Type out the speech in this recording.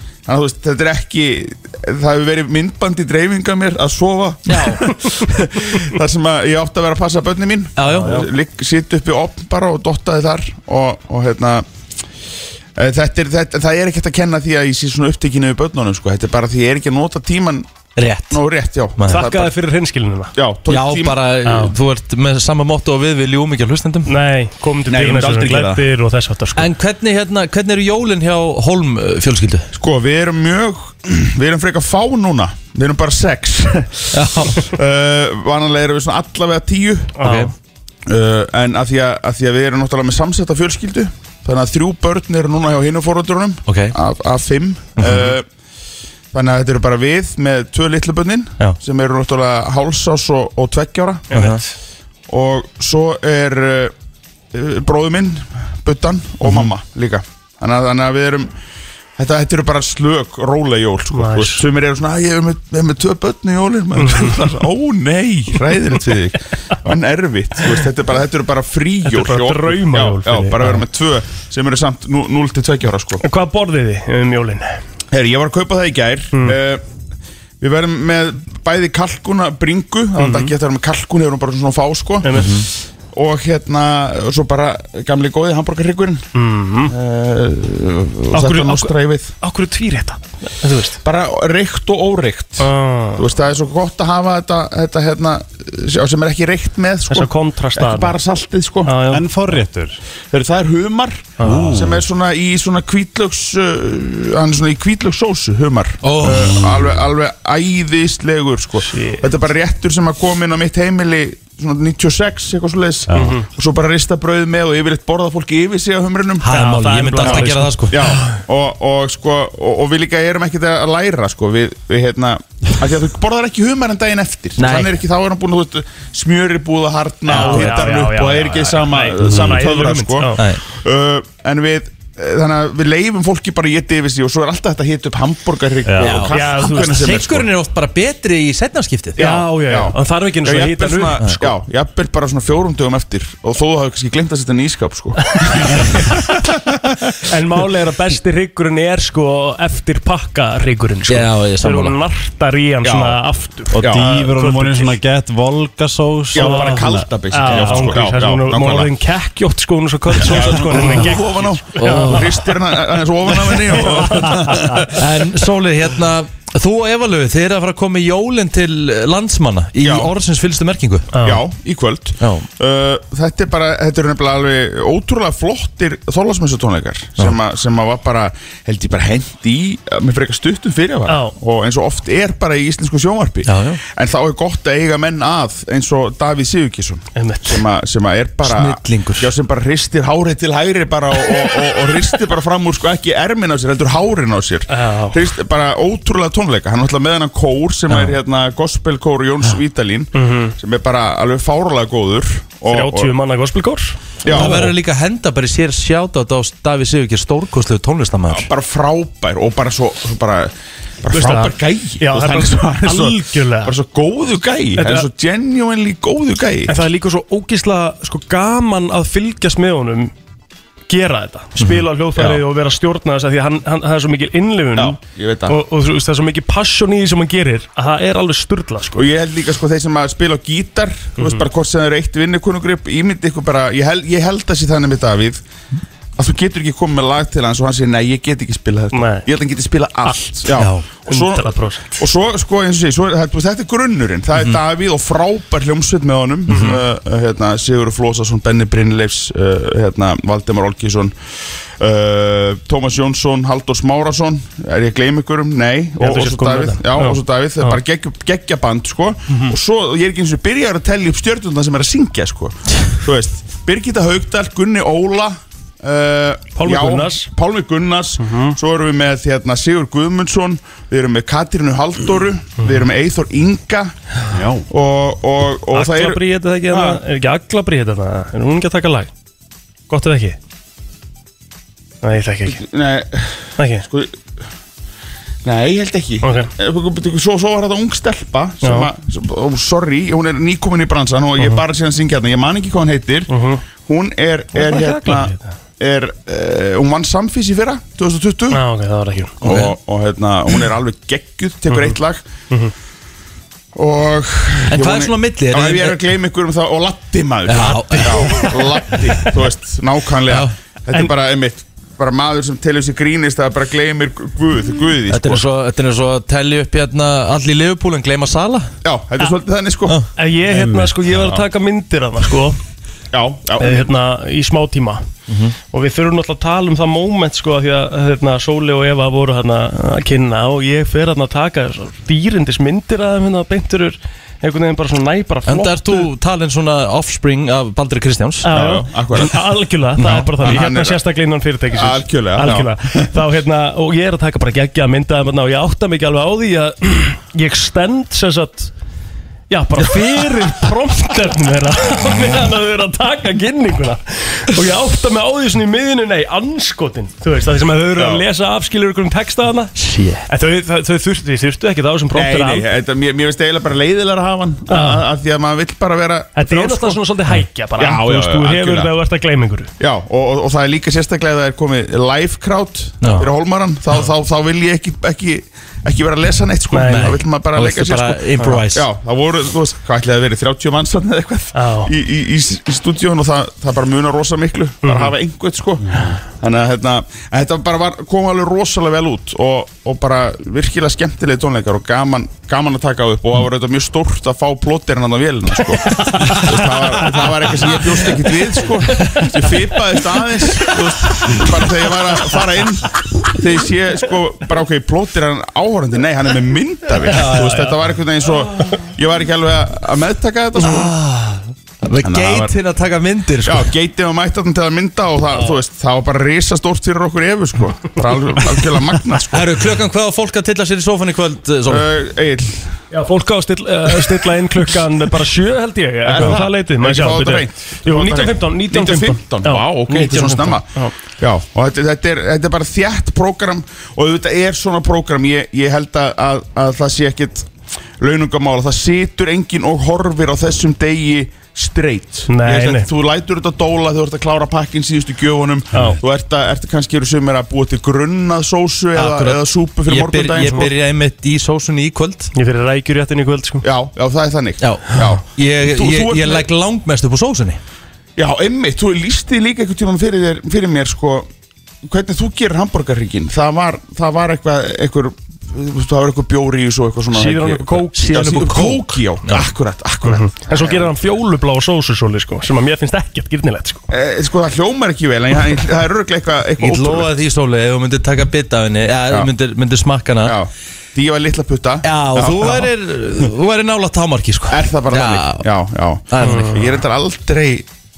þannig að þú veist, þetta er ekki það hefur verið myndbandi dreifinga mér að sofa þar sem að ég átti að vera að passa bönni mín Já, já. Ligg- sit upp í opn bara og dottaði þar og, og hérna e, þetta er, þetta, það er ekkert að kenna því að ég sé svona upptekinu við börnunum sko. þetta er bara því ég er ekki að nota tíman Rétt nóg rétt, já Nei. Það er bara- Þakkaði fyrir hinskilinina. Já, tók Já, tíma- bara, þú ert með sama móttu og við við ljúum ekki að hlustendum Nei, komum til Nei, ég myndi dyrun þessum aldrei gera það. glættir og þess aftar sko. En hvernig, hérna, hvernig eru jólin hjá Holm eh, fjölskyldu? Sko, við erum mjög, við erum frekar fá núna Við erum bara sex Já. uh, Vanalega erum við svona allavega tíu Já. ok. uh, En að því að, að því að við erum náttúrulega með samsetta fjölskyldu Þannig að þrjú börn eru núna hjá hinu fóröldurunum Ok. Mhm. Af, af fimm uh, Þannig að þetta eru bara við með tvö litlu börnin Já. Sem eru náttúrulega hálsás og, og tveggjára Ég veit. Og svo er uh, bróðu minn, Buttan Mhm. og mamma líka Þannig að, þannig að við erum Þetta, þetta eru bara slök, róleg jól sko. Nice. nice. Sumir eru svona, "Æ, ég er með, ég er með tvö börn í jólin maður." Ó nei, ræðilegt fyrir þig En erfitt, þú veist, þetta, er bara, þetta eru bara Þetta fríjól eru bara hjá okkur. draumajól Já, fyrir já þig. bara Já. vera með tvö sem eru samt 0-2 ára sko. En hvað borðið þið um jólinn? Herri, ég var að kaupa það í gær Mm. uh, Við verðum með bæði kalkuna bringu Það er ekki hægt að vera með kalkun Hefur hún bara svona fá sko Mhm. Einmitt. og hérna svo bara gamli góði hambúrgarryggurinn mm -hmm. uh, Mhm. Af hverju- þetta af- nástræfið Akkur er tvýr þetta Þú veist bara reykt og óreikt ah, þú veist það er svo gott að hafa þetta, þetta hérna, sjá, sem er ekki reykt með sko. Þessa kontrasta ekki bara saltið sko. ah, já. En forréttur Þeir, það er humar sem er svona í svona kvítlöks uh, hann er svona í kvítlöks sósu humar Ó. uh, alveg, alveg æðislegur sko. Shit. þetta er bara réttur sem að koma inn á mitt heimili svona 96 eitthvað svo leiðis og svo bara rista brauð með og yfirleitt borða fólki yfir sig á humrinum Það er Já, máli, það ég er myndi alltaf málið, að gera það sko Já, og, og sko og, og við líka erum ekkert að læra sko við, við hérna, af því að þú borðar ekki humar en daginn eftir, Nei. þannig er ekki þá er hann búin að þú veist, smjöri búið að harna Já, og hittar já, hann já, upp já, og það er já, ekki já, sama, nei, það er sama bara töfra yfirmynd, sko já. Nei. uh, en við eh, þannig að við leifum fólki bara að geta yfir sig og svo er alltaf þetta að hita upp hamburgarrygg Já. og Já, kaffi þú hvernig veist, sem er, sko. Siggurinn er oft bara betri í setnarskiptið Já, já, já. Hann þarf ekki einu Já, sinni að jafnvel hita hann upp. svona- Já, jafnvel bara svona fjórum dögum eftir og þó það hafi kannski glemt að setja hann í ískap sko. En máli er að besti ryggurinn er sko eftir pakka ryggurinn sko. Já, ég er Þeir eru sammála. nartar í hann Já. svona aftur Og Já. dýfur honum honum Kvöldið svona get volgasós Já, og- bara kalda Já, basically oft, sko. ángríns, það Já, er já, svona nákvæmlega. Máliðin kekkjótt sko, hún er svo kvöld Svo sko, hún er gegn ofan á og hristir hann aðeins ofan af henni og En Sólið, hérna Þú og Evalöf, þið eru að fara að koma í jólinn til landsmanna Í Já. orðsins fylgstu merkingu já, í kvöld Já. uh, þetta er bara, þetta eru nefnilega alveg ótrúlega flottir þólasmessutónleikar sem, að- sem að var bara, held ég bara hend í uh, með frekar stuttum fyrir Já. og eins og oft er bara í íslensku sjónvarpi Já, já. en þá er gott að eiga menn að eins og Davíð Sigurkísson Einmitt. sem, að- sem að er bara Snillingur. já, sem bara hristir hárið til hægri bara og, og, og, og hristir bara fram úr sko ekki ermin á sér, heldur hárin á sér Já. Hrist, bara ótrúlega tónleika hann er alltaf með hennan kór sem er hérna gospelkór Jóns Vítalín Mhm. sem er bara alveg fárulega góður og, 30 manna gospelkór já, Það verður líka að henda bara í sér sjátátt á Davíð Sigurkir stórkostlegu tónlistamæður bara frábær og bara svo, svo bara, bara Veist frábær það? gæi Já, það er Þú veist, hann bara- hann svo- algjörlega. bara svo góðu gæi Þetta hann er er- svo genuinely góðu gæi En það er líka svo ógísla sko, gaman að fylgjast með honum gera þetta, spila á hljóðfæri Mhm. Já. og vera að stjórna þess að því að hann, hann, það er svo mikil innlifun Já, og, ég veit það. og, og þú veist, það er svo mikil passion í því sem hann gerir að það er alveg sturla sko. og ég held líka sko þeir sem að spila á gítar þú Mhm. veist bara hvort sem þeir eru eitt vinnukunugripp ímyndi ykkur bara, ég held, ég held að sé þannig með Davíð að þú getur ekki komið með lag til hans og hann segir nei, ég get ekki spilað þetta Nei. ég held að hann geti spilað allt, Allt. Já. Já. og svo, 100% og svo sko eins og sé, svo, er- þetta, þetta er grunnurinn það er Mhm. Davíð og frábær hljómsveit með honum mm hérna, Sigur Flósason, Benni Brynleifs uh, hérna, Valdemar Olkísson uh, Tómas Jónsson Haldur Smárasson, er ég að gleyma ykkurum? Nei, held og, þú og sért svo komin með Davíð þetta. Já. já, og svo Davíð, Já. það Mhm. er bara geggju, geggja band sko. og svo, ég er ekki eins og byrjar að tellja upp stjörnuna sem er að syngja sko. þú veist, Birgitta Haugdal, Gunni Óla Uh, Pálmi Gunnars. Mhm. Pálmi Gunnars Svo erum við með hérna, Sigur Guðmundsson Við erum með Katrínu Halldóru Við erum með Eithor Inga Já. Og, og, og það Ah. er Aglabrí þetta ekki þarna? er ekki aglabrí þetta þarna? er hún ekki að taka lag? Gott ef ekki? Nei, ég þekki ekki, Nei, ekki. sko, nei, ég held ekki Ok. Eh, Svo, svo var þetta ung stelpa sem Já. Mhm. að, sem- ó, Sorry, hún er nýkomin í bransan Og ég er bara síðan að syngja hérna Ég man ekki hvað hún heitir Hún er, er ekki hérna aglabrí þetta? er, uh, Hún vann samfís í fyrra 2020 Ná, Ah, ok, það var ekki hún. og, og hérna, hún er alveg gegguð tekur eitt lag og En ég hvað er voni- svona á milli? Er- Já, ef ég er að gleyma ykkur um það og Latti maður Já. Latti, já, Latti, þú veist, nákvæmlega Já. þetta En- er bara einmitt bara maður sem telur sér grínist að bara gleymir Guð, Guði Þetta er sko. eins og- þetta er eins og að telja upp hérna allir í Liverpool en gleyma Sala já, þetta er svolítið þannig sko En ég, hérna, sko, ég var að taka myndir af það, sko já, já, eh, hérna, í smá tíma og við þurfum náttúrulega að tala um það moment sko af því að hérna, Sóli og Eva voru hérna að kynna og ég fer hérna að taka þessar dýrindis myndir að þeim hérna beinturur einhvern veginn bara svona næ bara En flott það er þú talin svona offspring af Baldri Kristjáns Já, Já, já, akkurat. algjörlega, það er bara þannig hann hérna er- sérstaklega innan fyrirtækisins Algjörlega, já. algjörlega. Þá, hérna, og ég er að taka bara geggja myndaði hérna og ég átta mikið alveg á því að ég stend sem sagt Já, bara fyrir promptefnum þeirra á meðan að þau eru að taka kynninguna og ég átta mig á því svona í miðinu nei, anskotin, þú veist, að því sem að þau eru að Já. lesa afskilur ykkur um texta þarna Shit. en þau, þau, þau þurftu, þau þurftu ekki þá sem Nei, promptir nei, að þetta, mér, mér veist eiginlega bara leiðilega að hafa hann Já. að að því að maður vill bara vera Þetta er frjáls, náttúrulega svona svolítið hækja bara, sko- Já, þú já, veist, já, þú hefur algjörlega. þegar þú ert að gleyma ykkur Já, og, og, og það er líka sérstaklega að það er komið live crowd Já. fyrir Holmaran þá, þá, þá vil ég ekki, ekki ekki vera að lesa neitt sko Nei. þá vil maður bara Þá leika viltu sér bara sko improvise. já, það voru, þú veist, hvað ætlaði að vera 30 manns þarna eða Já. eitthvað í, í, í, í stúdíun og það, það bara munar rosa miklu bara hafa einhvern sko þannig að hérna, að þetta bara var, kom alveg rosalega vel út og, og bara virkilega skemmtilegi tónleikar og gaman, gaman að taka upp og það var auðvitað mjög stórt að fá plóterinn hann á vélina sko Þú veist, það, var, það var eitthvað sem ég bjóst ekkert við sko. ég fipaðist aðeins þú veist, bara þegar ég var að fara inn þegar ég sé sko, bara ok, plótir hann áhorandi, nei hann er með myndavill þú veist, þetta var eitthvað eins og ég var ekki alveg að- að meðtaka þetta sko. Með Þannig að það var- geit hinn að taka myndir já, sko. geitið var mætt þarna til að mynda og það, þú veist, það var bara risastórt fyrir okkur efu sko. bara alveg, algjörlega magna sko. Herru, klukkan hvað á fólk að tilla sér í sófan í kvöld uh, uh, Egil, Já, fólk á að stilla, uh, stilla inn klukkan bara sjö held ég, eitthvað á það leitið Ekki fá þetta hreint. Jú, Fá þetta 1915 1915 hreint. 1915, vá, ok, þetta er svona snemma Já, og þetta, þetta, er, þetta er bara þjætt prógram og þetta er svona prógram ég, ég held að, að, að það sé ekkit launungamála, það situr engin og horfir á þessum degi straight Nei, Ég held að nei. þú lætur þetta dóla, þú ert að klára pakkin síðustu gjöfunum, Já. þú ert að, ert að kannski eru sumir að búa til grunnað sósu eða, Akkurat. eða súpu Ég, fyrir byr, morgundaginn ég sko. byrja einmitt í sósunni í kvöld Ég fyrir rækjur réttin í kvöld sko Já, já, það er þannig Já, Ég, Þú- þú ég, ert ég með- legg langmest upp á sósunni Já, einmitt, þú lísti líka einhvern tímann fyrir, þér- fyrir mér sko, hvernig þú gerir hambúrgarrygginn það, var- það var eitthvað einhver, þú veist, það var eitthvað bjóri í þessu og eitthvað svona Síðan ekki- eitthvað kók. Síðan Síðan eitthvað eitthvað kók. Mhm. kók, já, akkurat, akkurat En svo gerir hann fjólublá sósusóli sko sem að mér finnst ekkert gyrnilegt sko eh, Sko, það hljómar ekki vel, en ég- en það er röglega eitthvað, Ég eitthvað get ótrúlegt. lofaði því stóli ef þú myndir taka bit af henni eða Já. myndir, myndir smakka hana Já, því ég var litla putta Já, og þú værir, þú værir nála támarki sko. Er það bara Já. þannig? Já, já Mm. Það er þannig. Ég er þetta aldrei